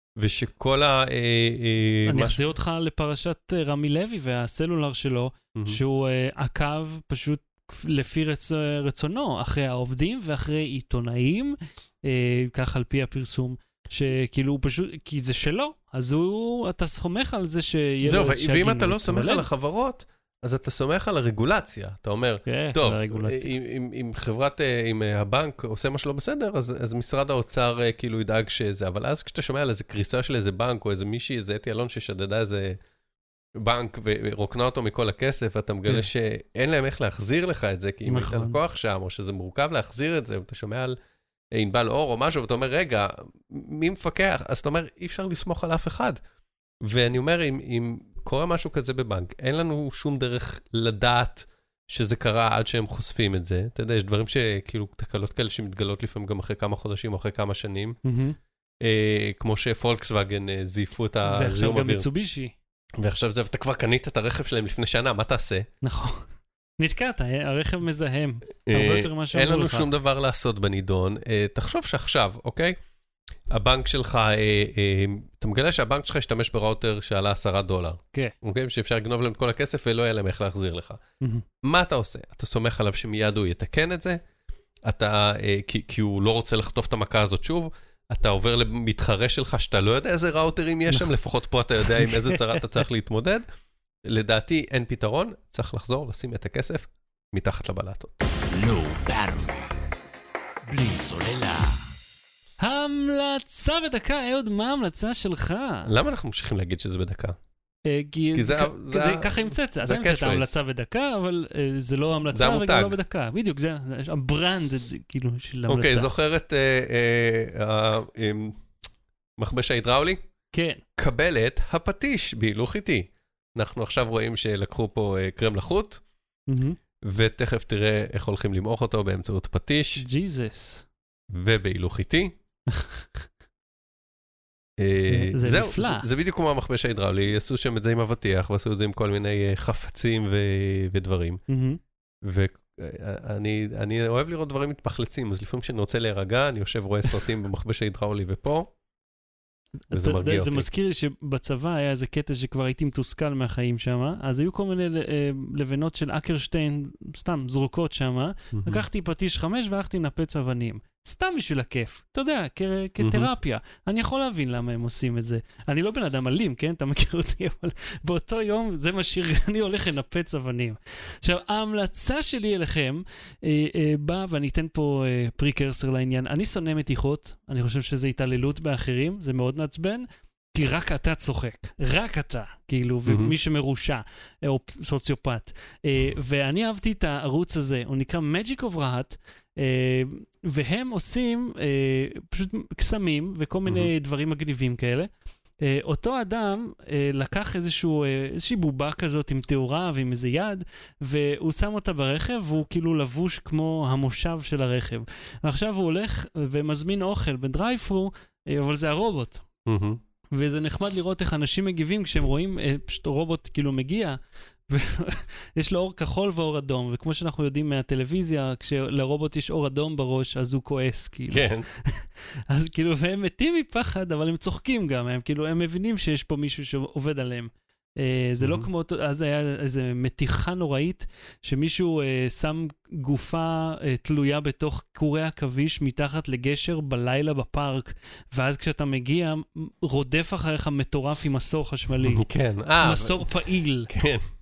ושכל ה... אה, אה, אני מה ש- אחזיר אותך לפרשת אה, רמי לוי והסלולר שלו, מהמם. שהוא עקב פשוט לפי רצ... רצונו, אחרי העובדים ואחרי עיתונאים, כך על פי הפרסום, שכאילו הוא פשוט, כי זה שלו, אז הוא, אתה סומך על זה שיהיה זהו, ואם אתה. לא סומך על. החברות, אז אתה סומך על הרגולציה. אתה אומר, כן, טוב. אם, אם, אם חברת, אה, אם אה, הבנק עושה משהו לא בסדר, אז, אז משרד האוצר אה, כאילו ידאג שזה, אבל אז כשאתה שומע על איזה קריסה של איזה בנק, או איזה מישהי, איזה אתי אלון ששדדה איזה בנק ורוקנה אותו מכל הכסף, ואתה מגלה כן. שאין להם איך להחזיר לך את זה, כי אם היית נכון. לקוח שם, או שזה מורכב להחזיר את זה, ואתה שומע על ענבל אור או משהו, ואתה אומר, רגע, מי מפקח? אז אתה אומר, אי אפשר לסמוך על אף אחד. ואני אומר, אם, אם קורה משהו כזה בבנק, אין לנו שום דרך לדעת שזה קרה עד שהם חושפים את זה. אתה יודע, יש דברים שכאילו, תקלות כאלה שמתגלות לפעמים גם אחרי כמה חודשים או אחרי כמה שנים. אה, כמו שפולקסווגן אה, זייפו את ועכשיו הזיהום גם אוויר. מיצובישי. ועכשיו זה, אתה כבר קנית את הרכב שלהם לפני שנה, מה תעשה? נכון. נתקעת, הרכב מזהם. אה, הרבה יותר ממה אין שאמרו לנו לך. שום דבר לעשות בנידון. אה, תחשוב שעכשיו, אוקיי? הבנק שלך, אה, אה, אתה מגלה שהבנק שלך השתמש בראוטר שעלה 10 דולר. כן. אוקיי? שאפשר לגנוב להם את כל הכסף ולא יהיה להם איך להחזיר לך. מה אתה עושה? אתה סומך עליו שמיד הוא יתקן את זה? אתה, אה, כי, כי הוא לא רוצה לחטוף את המכה הזאת שוב? אתה עובר למתחרה שלך שאתה לא יודע איזה ראוטרים יש שם, לפחות פה אתה יודע עם איזה צרה אתה צריך להתמודד. לדעתי אין פתרון, צריך לחזור, לשים את הכסף מתחת לבלטות. בלי סוללה. המלצה בדקה, אהוד, מה ההמלצה שלך? למה אנחנו ממשיכים להגיד שזה בדקה? אה, כי זה ככה המצאת, אתה המצאת. המלצה בדקה, אבל אה, זה לא המלצה וגם. לא בדקה. בדיוק, זה הברנד כאילו של המלצה. אוקיי, זוכר את אה, אה, אמ, ההידראולי? כן, קבל את הפטיש בהילוך איטי. אנחנו עכשיו רואים שלקחו פה קרם לחוט. ותכף תראה איך הולכים למעוך אותו באמצעות פטיש ג'יזוס. ובהילוך איטי. אה, זה נפלא. זה, זה בדיוק כמו המכבש ההידראולי, עשו שם את זה עם אבטיח, ועשו את זה עם כל מיני אה, חפצים ודברים. ואני אני אוהב לראות דברים מתפחלצים, אז לפעמים כשאני רוצה להירגע, אני יושב רואה סרטים במכבש ההידראולי ופה, וזה מרגיע זה אותי. מזכיר לי שבצבא היה איזה קטע שכבר הייתי מתוסכל מהחיים שם, אז היו כל מיני אה, לבנות של אקרשטיין, סתם זרוקות שם, לקחתי פטיש חמש והלכתי לנפץ אבנים. סתם בשביל הכיף, אתה יודע, כ- כתרפיה. אני יכול להבין למה הם עושים את זה. אני לא בן אדם אלים, כן? אתה מכיר אותי, אבל באותו יום זה מה שאני הולך לנפץ אבנים. עכשיו, ההמלצה שלי אליכם אה, אה, באה, ואני אתן פה אה, פריקרסר לעניין. אני שונא מתיחות, אני חושב שזה התעללות באחרים, זה מאוד מעצבן. כי רק אתה צוחק, רק אתה, כאילו, ומי שמרושע, אה, או סוציופט. אה, ואני אהבתי את הערוץ הזה, הוא נקרא Magic of Rahat, אה, והם עושים אה, פשוט קסמים וכל מיני דברים מגניבים כאלה. אה, אותו אדם אה, לקח איזשהו, אה, איזושהי בובה כזאת עם תאורה ועם איזה יד, והוא שם אותה ברכב, והוא כאילו לבוש כמו המושב של הרכב. ועכשיו הוא הולך ומזמין אוכל בדרייפרו, אה, אבל זה הרובוט. מהמם. וזה נחמד לראות איך אנשים מגיבים כשהם רואים אה, פשוט רובוט כאילו מגיע, ויש לו אור כחול ואור אדום, וכמו שאנחנו יודעים מהטלוויזיה, כשלרובוט יש אור אדום בראש, אז הוא כועס, כאילו. כן, אז כאילו, והם מתים מפחד, אבל הם צוחקים גם, הם כאילו, הם מבינים שיש פה מישהו שעובד עליהם. אה, זה לא Mhm. כמו, אותו- אז היה איזה מתיחה נוראית, שמישהו אה, שם גופה אה, תלויה בתוך קורי עכביש מתחת לגשר בלילה בפארק, ואז כשאתה מגיע, רודף אחריך מטורף עם מסור חשמלי. כן. מסור פעיל. כן.